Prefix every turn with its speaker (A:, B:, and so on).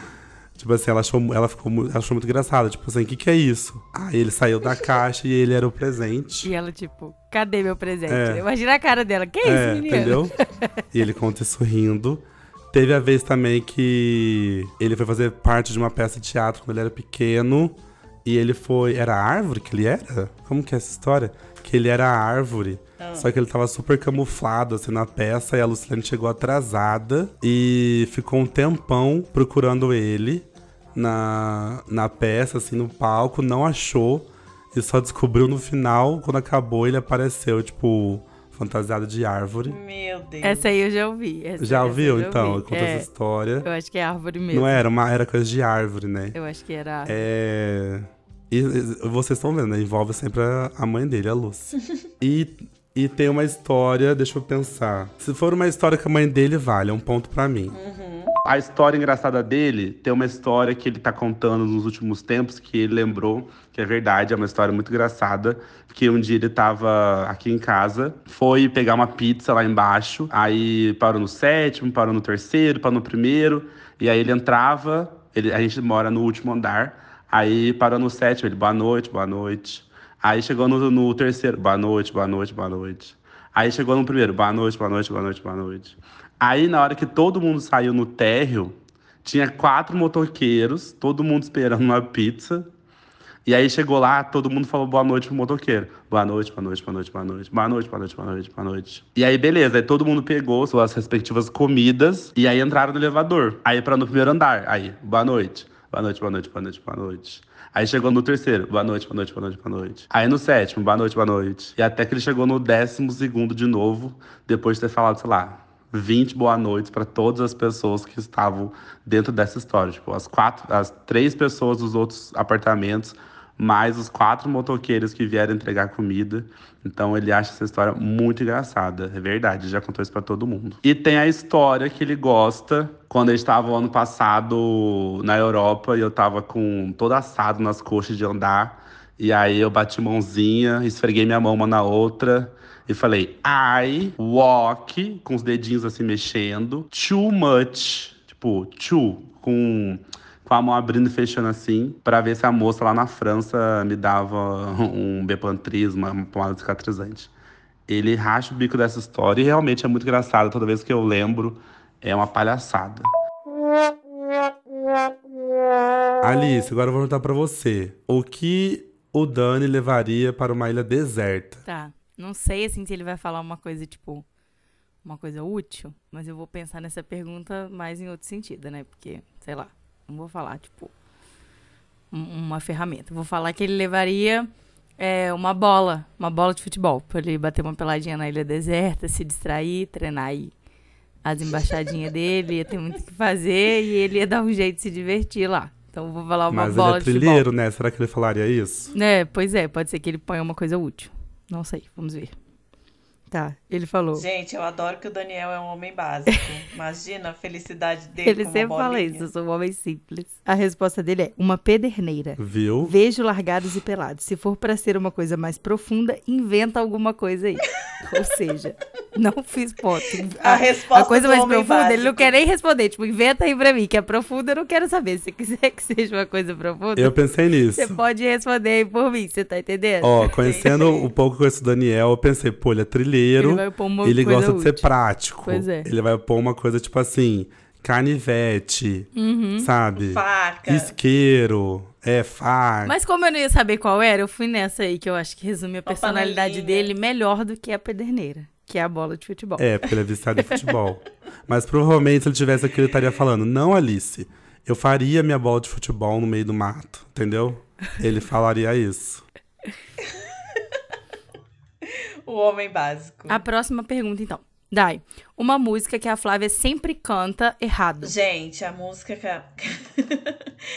A: tipo assim, ela achou, mu- ela ficou, mu- ela achou muito engraçada. Tipo assim, o que, que é isso? Aí ele saiu da caixa e ele era o presente.
B: E ela, tipo, cadê meu presente?
A: É.
B: Imagina a cara dela. Que isso,
A: É,
B: menino?
A: entendeu? E ele conta isso rindo. Teve a vez também que ele foi fazer parte de uma peça de teatro quando ele era pequeno. E ele foi. Era a árvore que ele era? Como que é essa história? Que ele era a árvore.
B: Ah.
A: Só que ele tava super camuflado assim na peça e a Lucilene chegou atrasada e ficou um tempão procurando ele na, na peça, assim, no palco, não achou. E só descobriu no final, quando acabou, ele apareceu, tipo, fantasiado de árvore.
C: meu Deus.
B: Essa aí eu já ouvi. essa-
A: Já
B: essa eu
A: ouviu,
B: já
A: então?
B: ouvi.
A: Conta
B: É,
A: essa história.
B: eu acho que é árvore mesmo.
A: Não era, uma, era coisa de árvore, né?
B: Eu acho que era...
A: É. E, e, vocês estão vendo, né? Envolve sempre a, a mãe dele, a Lucy. e, e tem uma história, deixa eu pensar. Se for uma história que a mãe dele vale, é um ponto pra mim. A história engraçada dele tem uma história que ele tá contando nos últimos tempos, que ele lembrou que é verdade, é uma história muito engraçada. Que um dia ele tava aqui em casa, foi pegar uma pizza lá embaixo, aí parou no sétimo, parou no terceiro, parou no primeiro, e aí ele entrava, ele- a gente mora no último andar, aí parou no sétimo, ele, boa noite, boa noite. Aí chegou no, no terceiro, boa noite, boa noite, boa noite. Aí chegou no primeiro, boa noite, boa noite, boa noite, boa noite. Aí na hora que todo mundo saiu no térreo, tinha quatro motoqueiros, todo mundo esperando uma pizza. E aí chegou lá, todo mundo falou boa noite pro motoqueiro. Boa noite, boa noite, boa noite, boa noite, boa noite, boa noite, boa noite, boa noite. E aí, beleza, aí todo mundo pegou suas respectivas comidas e aí entraram no elevador. Aí para no primeiro andar. Aí, boa noite, boa noite, boa noite, boa noite, boa noite. Aí chegou no terceiro, boa noite, boa noite, boa noite, boa noite. Aí no sétimo, boa noite, boa noite. E até que ele chegou no décimo segundo de novo, depois de ter falado, sei lá, 20 boa noites para todas as pessoas que estavam dentro dessa história. Tipo, as quatro, as três pessoas dos outros apartamentos, mais os quatro motoqueiros que vieram entregar comida. Então ele acha essa história muito engraçada. É verdade, já contou isso para todo mundo. E tem a história que ele gosta. Quando eu estava ano passado na Europa e eu estava com todo assado nas coxas de andar. E aí eu bati mãozinha, esfreguei minha mão uma na outra e falei I walk, com os dedinhos assim mexendo, too much, tipo too, com, com a mão abrindo e fechando assim, pra ver se a moça lá na França me dava um Bepantris, uma uma pomada cicatrizante. Ele racha o bico dessa história e realmente é muito engraçado. Toda vez que eu lembro, é uma palhaçada. Alice, agora eu vou perguntar pra você. O que o Dani levaria para uma ilha deserta?
B: Tá. Não sei, assim, se ele vai falar uma coisa, tipo, uma coisa útil, mas eu vou pensar nessa pergunta mais em outro sentido, né? Porque, sei lá, não vou falar, tipo, um- uma ferramenta. Vou falar que ele levaria é, uma bola, uma bola de futebol, pra ele bater uma peladinha na ilha deserta, se distrair, treinar aí as embaixadinhas dele, ia ter muito o que fazer e ele ia dar um jeito de se divertir lá. Então, eu vou falar uma
A: Mas ele
B: bola
A: é
B: de futebol.
A: trilheiro, né? Será que ele falaria isso?
B: Né, É, pois é, pode ser que ele ponha uma coisa útil. Não sei, vamos ver. Tá, Ele falou.
C: Gente, eu adoro que o Daniel é um homem básico. Imagina a felicidade dele.
B: Ele
C: com uma
B: sempre fala
C: bolinha.
B: isso, eu sou um homem simples. A resposta dele é uma pederneira.
A: Viu?
B: Vejo largados e pelados. Se for pra ser uma coisa mais profunda, inventa alguma coisa aí. Ou seja, não fiz foto.
C: A
B: A,
C: resposta
B: a coisa
C: do
B: mais
C: homem
B: profunda, ele não
C: básico.
B: quer nem responder. Tipo, inventa aí pra mim, que é profunda, eu não quero saber. Se você quiser que seja uma coisa profunda,
A: Eu pensei nisso.
B: você pode responder aí por mim, você tá entendendo?
A: Ó, conhecendo
B: assim.
A: um pouco com esse Daniel, eu pensei, pô, ele é trilheiro.
B: ele vai pôr uma
A: ele
B: coisa
A: gosta de
B: útil.
A: ser prático.
B: Pois é.
A: Ele vai pôr uma coisa tipo assim, canivete,
B: Uhum.
A: sabe?
C: Faca.
A: Isqueiro, é faca.
B: Mas como eu não ia saber qual era, eu fui nessa aí, que eu acho que resume a personalidade
C: panelinha.
B: dele melhor do que a pederneira, que é a bola de futebol.
A: É, porque ele é viciado em futebol. Mas provavelmente se ele tivesse aqui, ele estaria falando: Não, Alice, eu faria minha bola de futebol no meio do mato, entendeu? Ele falaria isso.
C: O homem básico.
B: A próxima pergunta, então. Dai, uma música que a Flávia sempre canta errado.
C: Gente, a música. que a-